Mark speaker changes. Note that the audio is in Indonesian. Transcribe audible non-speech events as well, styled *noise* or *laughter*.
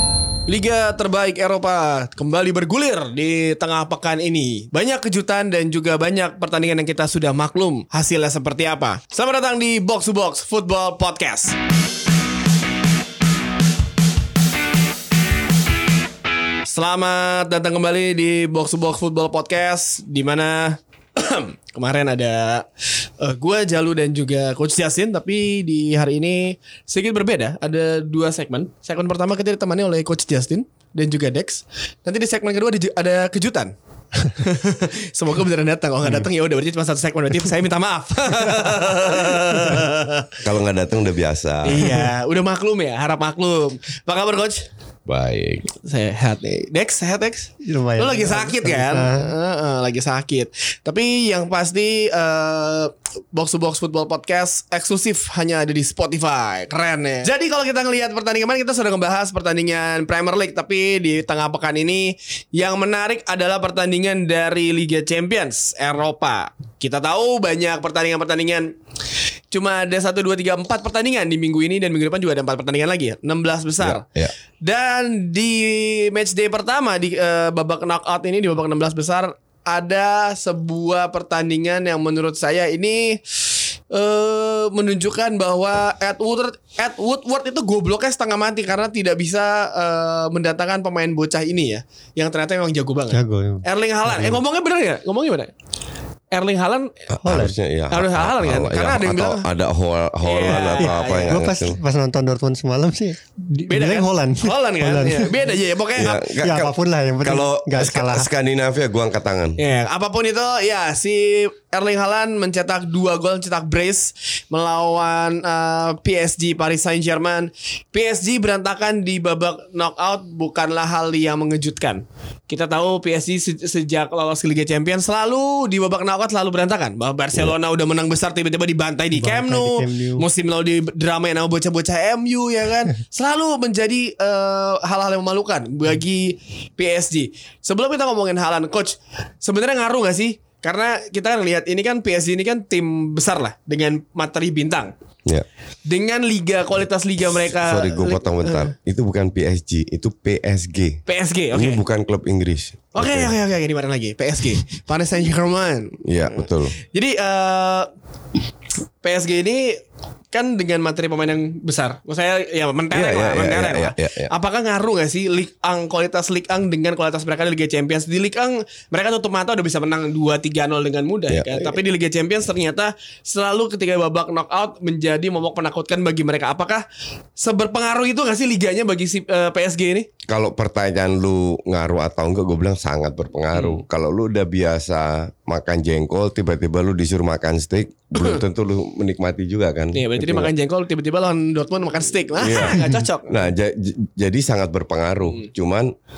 Speaker 1: Liga terbaik Eropa kembali bergulir di tengah pekan ini. Banyak kejutan dan juga banyak pertandingan yang kita sudah maklum hasilnya seperti apa. Selamat datang di Box to Box Football Podcast. Selamat datang kembali di Box to Box Football Podcast di mana *clears throat* kemarin ada uh, gua Jalu dan juga Coach Jasin tapi di hari ini sedikit berbeda. Ada dua segmen. Segmen pertama kita ditemani oleh Coach Justin dan juga Dex. Nanti di segmen kedua ada- ada kejutan. *laughs* Semoga beneran datang. Kalau nggak datang ya udah berarti cuma satu segmen. Berarti saya minta maaf. *laughs*
Speaker 2: Kalau nggak datang udah biasa.
Speaker 1: iya, udah maklum ya, harap maklum. Apa kabar coach?
Speaker 2: Baik.
Speaker 1: Sehat nih. Dex, sehat Dex?
Speaker 3: Lumayan.
Speaker 1: Lo lagi sakit kan? Heeh, lagi sakit. Tapi yang pasti eh, Box to Box Football Podcast eksklusif hanya ada di Spotify. Keren ya. Jadi kalau kita ngelihat pertandingan kemarin kita sudah ngebahas pertandingan Premier League tapi di tengah pekan ini yang menarik adalah pertandingan dari Liga Champions Eropa. Kita tahu banyak pertandingan-pertandingan Cuma ada 1, 2, 3, 4 pertandingan di minggu ini Dan minggu depan juga ada 4 pertandingan lagi 16 besar
Speaker 2: Ya, ya.
Speaker 1: Dan di match day pertama Di eh, babak knockout ini Di babak 16 besar Ada sebuah pertandingan yang menurut saya ini eh menunjukkan bahwa Ed Woodward, Ed Woodward itu gobloknya setengah mati karena tidak bisa eh, mendatangkan pemain bocah ini ya, yang ternyata memang jago banget.
Speaker 3: Jago. ya.
Speaker 1: Erling Haaland, eh ngomongnya bener ya? Ngomongnya bener? Erling Haaland
Speaker 2: Harusnya iya.
Speaker 1: Harus Haaland kan?
Speaker 2: Haaland,
Speaker 1: Karena
Speaker 2: iya.
Speaker 1: ada yang
Speaker 2: Atau
Speaker 1: bilang-
Speaker 2: ada Holland
Speaker 1: Iya,
Speaker 2: atau
Speaker 1: iya,
Speaker 2: apa
Speaker 1: iya.
Speaker 2: yang
Speaker 3: Gue pas pas nonton Dortmund semalam sih
Speaker 1: beda kan?
Speaker 3: Holland.
Speaker 1: Holland kan?
Speaker 3: Holland.
Speaker 1: Iya, beda aja ya. Pokoknya
Speaker 2: Ya,
Speaker 1: ap-
Speaker 2: nggak-
Speaker 3: Ya,
Speaker 2: apa
Speaker 3: pun lah, yang penting
Speaker 2: Kalau
Speaker 3: kalah.
Speaker 2: Skandinavia gua angkat tangan.
Speaker 1: Ya, apa pun itu ya si Erling Haaland mencetak dua gol, cetak brace melawan eh, PSG Paris Saint-Germain. PSG berantakan di babak knockout bukanlah hal yang mengejutkan. Kita tahu PSG se- sejak lolos ke Liga Champions selalu di babak knockout selalu berantakan. Bahwa Barcelona udah menang besar tiba-tiba dibantai di Camp Nou. Musim lalu di drama yang nama bocah-bocah MU ya kan. *laughs* selalu menjadi eh, hal-hal yang memalukan bagi PSG. Sebelum kita ngomongin Haaland, coach, sebenarnya ngaruh gak sih? Karena kita kan lihat ini kan PSG ini kan tim besar lah dengan materi bintang.
Speaker 2: Ya.
Speaker 1: Dengan liga kualitas liga mereka.
Speaker 2: Sorry gue potong bentar. Itu bukan PSG, itu PSG.
Speaker 1: PSG, oke.
Speaker 2: Ini bukan klub Inggris.
Speaker 1: Oke, oke, oke, oke, di mana lagi? PSG, Paris Saint-Germain.
Speaker 2: Iya betul.
Speaker 1: Jadi eh PSG ini kan dengan materi pemain yang besar. Saya ya mentereng
Speaker 2: Iya,
Speaker 1: lah,
Speaker 2: iya,
Speaker 1: mentereng
Speaker 2: iya,
Speaker 1: lah.
Speaker 2: iya, iya.
Speaker 1: Apakah ngaruh gak sih Ligue 1 kualitas Ligue 1 dengan kualitas mereka di Liga Champions? Di Ligue 1 mereka tutup mata udah bisa menang 2-3-0 dengan mudah
Speaker 2: Iya,
Speaker 1: kan.
Speaker 2: iya.
Speaker 1: Tapi di Liga Champions ternyata selalu ketika babak knockout menjadi momok menakutkan bagi mereka. Apakah seberpengaruh itu gak sih liganya bagi si eh, PSG ini?
Speaker 2: Kalau pertanyaan lu ngaruh atau enggak, gue bilang sangat
Speaker 1: Hmm.
Speaker 2: berpengaruh. Kalau lu udah biasa makan jengkol, tiba-tiba lu disuruh makan steak, belum *clears throat* tentu lu menikmati juga kan.
Speaker 1: Iya, berarti dia
Speaker 2: Ngerti
Speaker 1: makan jengkol tiba-tiba lawan Dortmund makan steak. Wah,
Speaker 2: Iya. *laughs*
Speaker 1: gak cocok.
Speaker 2: Nah, jadi sangat berpengaruh.
Speaker 1: Hmm.
Speaker 2: Cuman